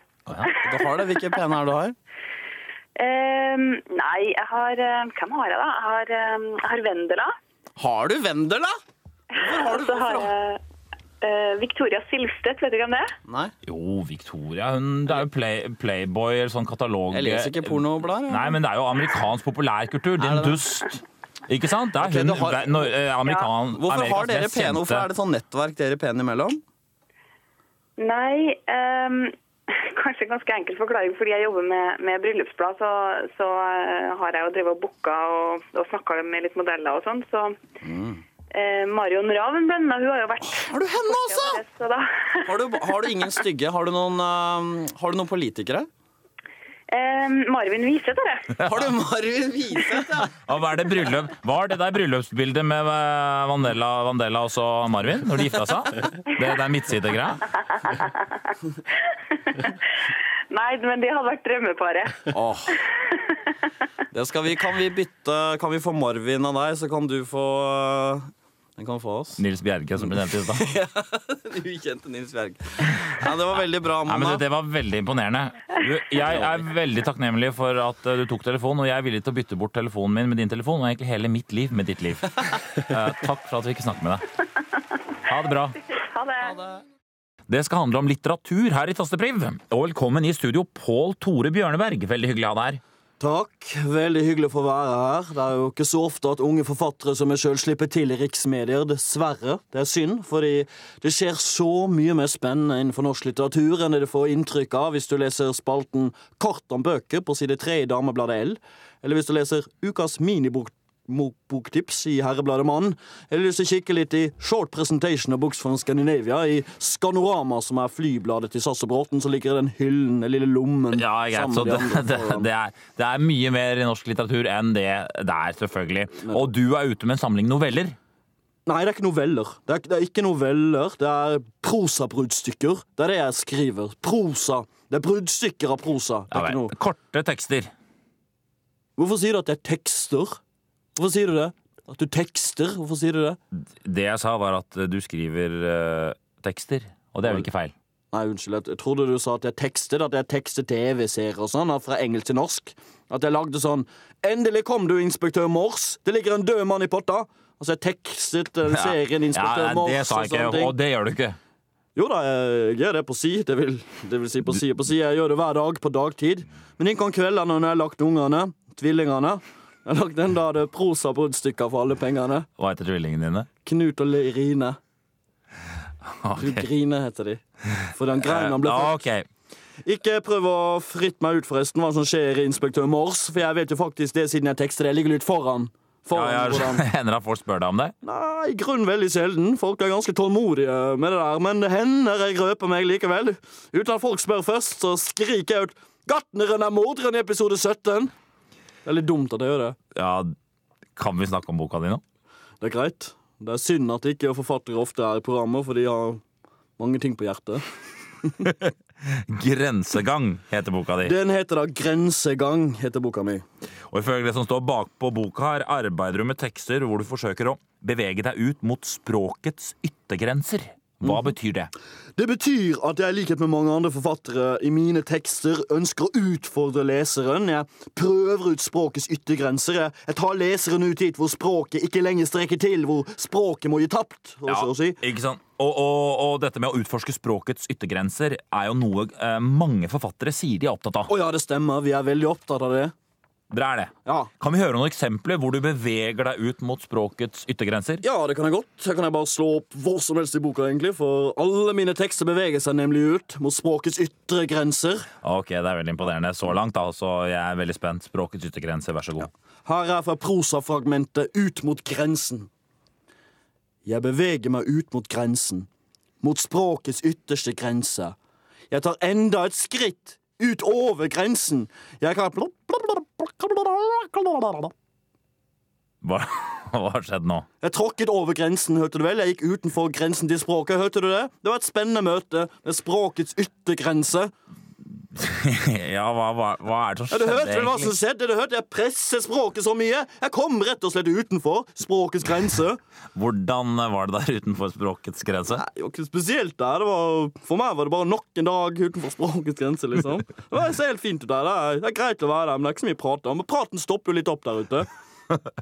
Du har det. Hvilke pene er det du har? Ehm, nei, jeg har eh, Hvem har jeg, da? Jeg har, eh, jeg har Vendela. Har du Vendel, da? Hvorfor har du Så har hvorfor har- jeg eh, Victoria Silstedt, vet du hvem det er? Nei, Jo, Victoria. Hun, det er jo play, Playboy eller sånn katalog... jeg leser ikke pornoblader. jeg. Nei, men det er jo amerikansk populærkultur. Din det det? dust. Ikke sant? Det er hun, du har- ve- nor- eh, amerikan, Hvorfor Amerikas har dere mest pene? Hvorfor kjente- er det sånn nettverk dere pene imellom? Nei, ehm, kanskje en ganske enkel forklaring. Fordi jeg jobber med, med bryllupsblad, så, så eh, har jeg jo drevet og booka og, og snakka med litt modeller og sånn. Så eh, Marion Ravn blant annet, hun har jo vært Mm. Har du henne også?! så da, Har du, har du ingen stygge? Har du noen, eh, har du noen politikere? Ehm, Marvin Wiseth er det. Har du Marvin Wiseth? Ja? Og hva er det bryllup? Var det der bryllupsbildet med eh, Vandela, Vandela og så Marvin når de gifta seg? Det der midtsidegreia? Nei, men det hadde vært drømmeparet. Åh. Det skal vi, kan vi bytte Kan vi få Marvin av deg, så kan du få eh, Den kan få oss. Nils Bjerke som ble nevnt i stad. Den ukjente Nils Bjerg. Ja, det var veldig bra, Nei, men Mona. du, Det var veldig imponerende. Du, jeg er veldig takknemlig for at eh, du tok telefonen, og jeg er villig til å bytte bort telefonen min med din telefon, og egentlig hele mitt liv med ditt liv. Eh, takk for at vi ikke snakker med deg. Ha det bra. Ha det. Det skal handle om litteratur her i Tastepriv. Og velkommen i studio, Pål Tore Bjørneberg. Veldig hyggelig å ha deg her. Takk. Veldig hyggelig å få være her. Det er jo ikke så ofte at unge forfattere som meg sjøl slipper til i riksmedier, dessverre. Det er synd, fordi det skjer så mye mer spennende innenfor norsk litteratur enn det du får inntrykk av hvis du leser spalten Kort om bøker på side tre i Damebladet L, eller hvis du leser Ukas minibok mo- boktips i Herrebladet Mann, eller hvis du kikker litt i Short Presentation of Books from Scandinavia i Skanorama, som er flybladet til Sasse Bråten, som ligger i den hyllende lille lommen Ja, greit. sammen Så med det, de andre det, foran. det, er, det er mye mer i norsk litteratur enn det der, selvfølgelig. Og du er ute med en samling noveller. Nei, det er ikke noveller. Det er, det er ikke noveller, det er prosabrudstykker. Det er det jeg skriver. Prosa. Det er bruddstykker av prosa. Det Ja, er ikke vel. noe. Korte tekster. Hvorfor sier du at det er tekster? Hvorfor sier du det? At du tekster? Hvorfor sier du det? Det jeg sa, var at du skriver eh, tekster. Og det er vel ikke feil? Nei, unnskyld. Jeg trodde du sa at jeg tekstet, at jeg tekstet TV-serier og sånn, fra engelsk til norsk. At jeg lagde sånn Endelig kom du, inspektør Mors! Det ligger en død mann i potta! Altså, jeg tekstet eh, serien Inspektør Ja, Mors det sa og jeg ikke, sånne ting. og det gjør du ikke. Jo da, jeg gjør det på si. Det vil, det vil si på si og på si. Jeg gjør det hver dag på dagtid. Men inn kan kveldene når jeg har lagt ungene, tvillingene. Jeg har lagt den da det er prosa bruddstykker for alle pengene. Hva heter tvillingene dine? Knut og Lerine. Ok. Grine heter de. For den greinen han ble Ja, født. ok. Ikke prøv å fritte meg ut, forresten, hva som skjer i Inspektør Mors, for jeg vet jo faktisk det siden jeg tekster det. Jeg ligger litt foran. Ja, Foran jeg hvordan hender at folk spør deg om det. Nei, Ah, i grunnen veldig sjelden. Folk er ganske tålmodige med det der. Men det hender jeg røper meg likevel. Uten at folk spør først, så skriker jeg ut 'Gartneren er morderen' i episode 17. Det er litt dumt at jeg gjør det. Ja, kan vi snakke om boka di nå? Det er greit. Det er synd at ikke forfattere ofte er i programmet, for de har mange ting på hjertet. Grensegang heter boka di. Den heter da 'Grensegang', heter boka mi. Og ifølge det som står bakpå boka her, arbeider du med tekster hvor du forsøker å bevege deg ut mot språkets yttergrenser. Mhm. Hva betyr det? Det betyr at jeg i likhet med mange andre forfattere i mine tekster ønsker å utfordre leseren. Jeg prøver ut språkets yttergrenser. Jeg, jeg tar leseren ut dit hvor språket ikke lenger strekker til, hvor språket må gi tapt. Og så å si. ikke sant? Og, og, og dette med å utforske språkets yttergrenser er jo noe eh, mange forfattere sier de er opptatt av. Å ja, det stemmer. Vi er veldig opptatt av det. Dere er det. Ja. Kan vi høre noen eksempler hvor du beveger deg ut mot språkets yttergrenser? ja, det kan jeg godt. Her kan jeg bare slå opp hvor som helst i boka, egentlig. For alle mine tekster beveger seg nemlig ut mot språkets ytre grenser. Ok, det er veldig imponerende så langt, da, så jeg er veldig spent. Språkets yttergrenser, vær så god. Her er fra prosafragmentet Ut mot grensen. Jeg beveger meg ut mot grensen, mot språkets ytterste grense. Jeg tar enda et skritt ut over grensen. Jeg kan Jeg Hva, hva har skjedd nå? tråkket over grensen, hørte du vel? Jeg gikk utenfor grensen til språket, hørte du det? Det var et spennende møte med språkets yttergrense. ja, hva, hva, hva er det som Ja, du skjedde? hørte vel hva som egentlig? skjedde? Du hørte jeg presset språket så mye. Jeg kom rett og slett utenfor språkets grense. Hvordan var det der utenfor språkets grense? Nei, det var ikke spesielt der. Det var, for meg var det bare nok en dag utenfor språkets grense, liksom. Det var ser helt fint ut der. Det er, det er greit å være der, men det er ikke så mye prat om. Men praten stopper jo litt opp der ute.